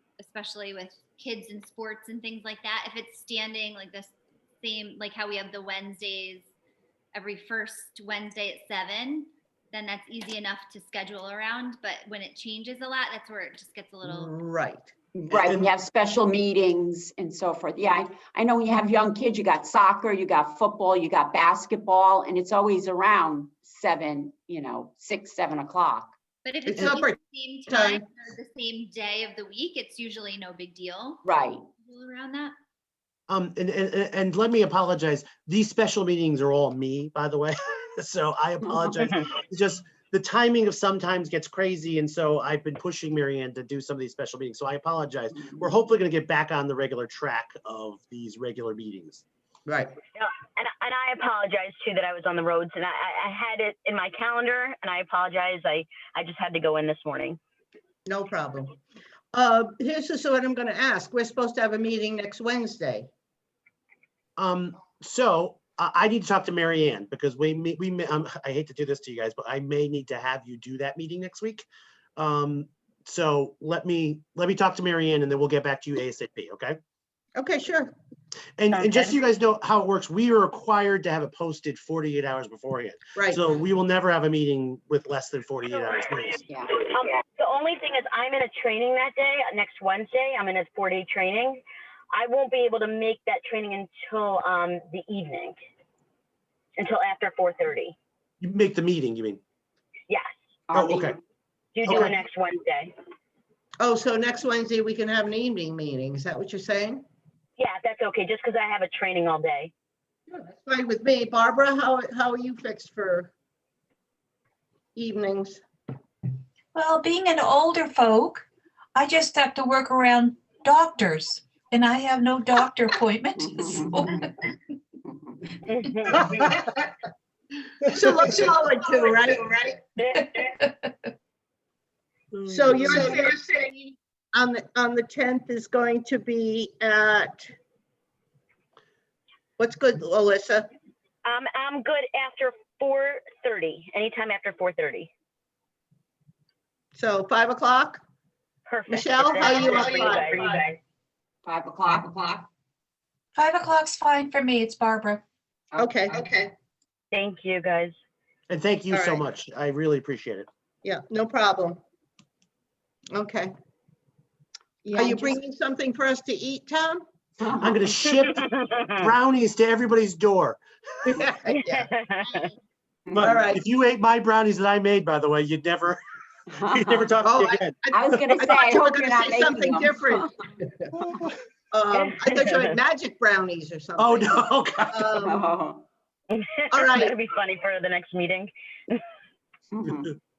especially with kids and sports and things like that. If it's standing like this same, like how we have the Wednesdays every first Wednesday at seven, then that's easy enough to schedule around. But when it changes a lot, that's where it just gets a Mm-hmm. little, Right. Right, And- we have special meetings and so forth. Yeah, I, I know when you have young kids, you got soccer, you got football, you got basketball, and it's always around seven, you know, six, seven o'clock. but if it's It's not always the same time. time, or the same day of the week, it's usually no big deal Right, around that. Um, and, and, and- and let me apologize. These special meetings are all me, by the way. So I apologize. It's just the timing of sometimes gets crazy. And so I've been pushing Marianne to do some of these special meetings. So I apologize. We're hopefully going to get back on the regular track of these regular meetings. Right. And, and I apologize too that I was on the roads and I, I I had it in my calendar and I apologize. I, I just had to go in this morning. No problem. Uh, Here's just what I'm going to ask. We're supposed to have a meeting next Wednesday. Um, so I, I need to talk to Marianne because we, may- we, may- um, I hate to do this to you guys, but I may need to have you do that meeting next week. Um, so let me, let me talk to Marianne, and then we'll get back to you ASAP, okay? Okay, sure. And, and just so Okay. you guys know how it works, we are required to have it posted forty-eight hours beforehand. Right. So we will never have a meeting with less than forty-eight hours notice. yeah. Um, the only thing is I'm in a training that day, uh, next Wednesday, I'm in a four day training. I won't be able to make that training until, um, the evening. Until after four thirty. You make the meeting, you mean? Yes. I'll Oh, be- okay. You do Okay. it next Wednesday. Oh, so next Wednesday, we can have an evening meeting. Is that what you're saying? Yeah, that's okay. Just because I have a training all day. Sure, That's fine with me. Barbara, how, how are you fixed for evenings? Well, being an older folk, I just have to work around doctors, and I have no doctor appointment. so- Mm-hmm. So let's all like two, right? So you're saying on the, on the 10th is going to be at, what's good, Alyssa? Um, I'm good after four thirty, anytime after four thirty. So 5 o'clock? Perfect. Michelle, If how that's you good for on guys. Five o'clock, o'clock. Five o'clock's fine for me. It's Barbara. Okay, Okay. Thank you, guys. And thank you All so right. much. I really appreciate it. yeah, no problem. Okay. Yeah, Are you just- bringing something for us to eat, Tom? I'm gonna ship brownies to everybody's door. Yeah. But All right. If you ate my brownies that I made, by the way, you'd never, you'd never talk to Oh, me I- again. I was gonna I say, I thought you were hope you're going not to say making something them. different. Um, I thought you had magic brownies or something. Oh, no. God. Um, Oh. All right. That'll be funny for the next meeting. Mhm.